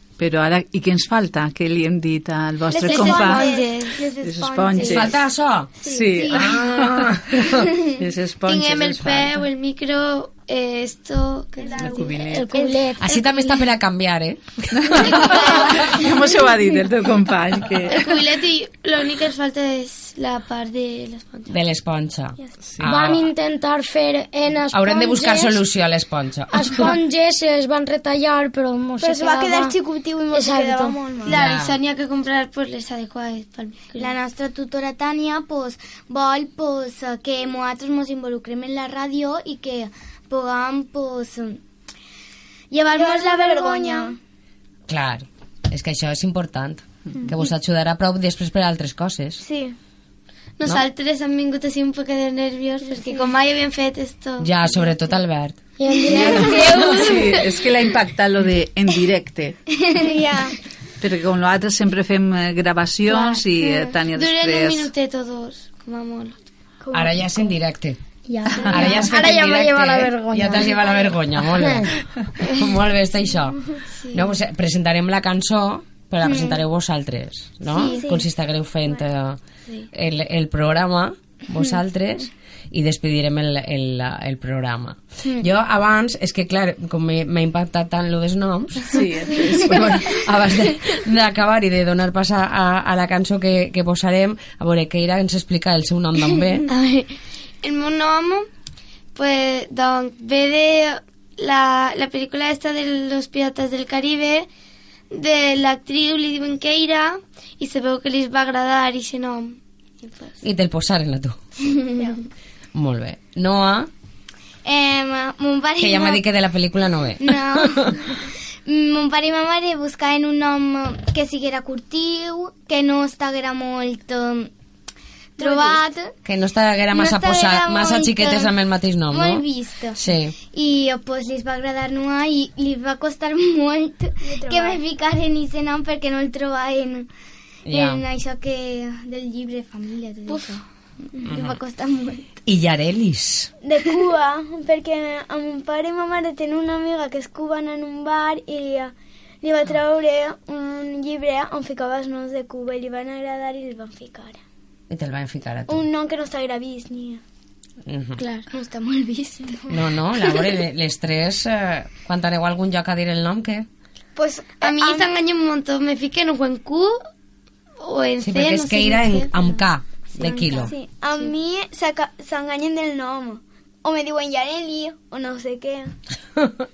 Però ara, i què ens falta? Què li hem dit al vostre Les company? esponges. Les esponges. Ens falta això? Sí. Ah. Les esponges Tinguem em, el ens falta. peu, el micro, eh, esto... que- La cubileta. El culet. Així també està per a canviar, eh? Com se ho ha dit el teu company? Que... El cubilet i l'únic que ens falta és la part de l'esponja. De l'esponja. Sí. Van intentar fer en esponges. Ah. Haurem de buscar solució a l'esponja. Esponges es van retallar, però mos Pero se va a quedar chico. chicutiu y se Exacto. quedaba muy mal. Clar, i se n'hi ha que comprar pues, les adequades pel micro. La nostra tutora Tània pues, vol pues, que nosaltres ens involucrem en la ràdio i que puguem pues, llevar-nos la vergonya. Clar, és que això és important. Que vos ajudarà prou després per a altres coses. Sí. Nosaltres hem vingut així un poc de nervios perquè com mai havíem fet esto... Ja, sobretot Albert. I en diré, Sí, és que l'ha impactat lo de en directe. Ja. Perquè com nosaltres sempre fem eh, gravacions i eh, Tània Duren un després... minutet o dos, com a molt. Ara ja és en directe. ja. Ara ja has fet Ara en ja me directe, lleva la eh? vergonya. Ja t'has llevat la vergonya, molt bé. molt bé, està això. No, pues, eh, presentarem la cançó, però Mm. la presentareu vosaltres, no? Sí, sí. Com si estàgreu fent eh, el, el programa Mm. vosaltres i despedirem el, el, el programa. Mm. Jo abans, és que clar, com m'he- m'ha impactat tant lo dels noms, Sí, és Però bueno, abans de- d'acabar i de donar pas a, a, a la cançó que, que posarem, a veure, Keira ens explica el seu nom també. A veure, el meu nom pues, doncs, ve de la, la pel·lícula esta de los pirates del Caribe de l'actriu li diuen Keira i se veu que li va agradar aquest nom. I, pues, I te'l posaren a tu. Molt bé. Noa, Eh, mon pare... que ja m'ha no- dit que de la pel·lícula no ve. No. Mon pare i ma mare buscaven un nom que siguera curtiu, que no estiguera molt eh, trobat. Que no estàguera massa, No estàguera posa, massa molt, xiquetes amb el mateix nom, molt no? vist. Sí. I eh, pues, li va agradar Noa i li va costar molt que me ficaren i nom perquè no el trobaven Ja. en això que del llibre família. Tot això. Li va costar molt. I Yarelis. De Cuba, perquè a mon pare i ma mare tenen una amiga que és cubana en un bar i li, li va treure un llibre on ficava els noms de Cuba i li van agradar i el van ficar. I te'l van ficar a tu. Un nom que no s'ha vist ni... Mhm. Clar, no està molt vist. No, no, a veure, le- les tres, eh, quan aneu a algun lloc a dir el nom, què? Pues, A Ah, mí se engañan un montón. Me fiqué en en Q o en Sí, C. perquè no és sé que era en en, qué. amb K, de quilo. sí, a sí. mi s'aca- s'enganyen del nom. O me diuen Yareli, o no sé què.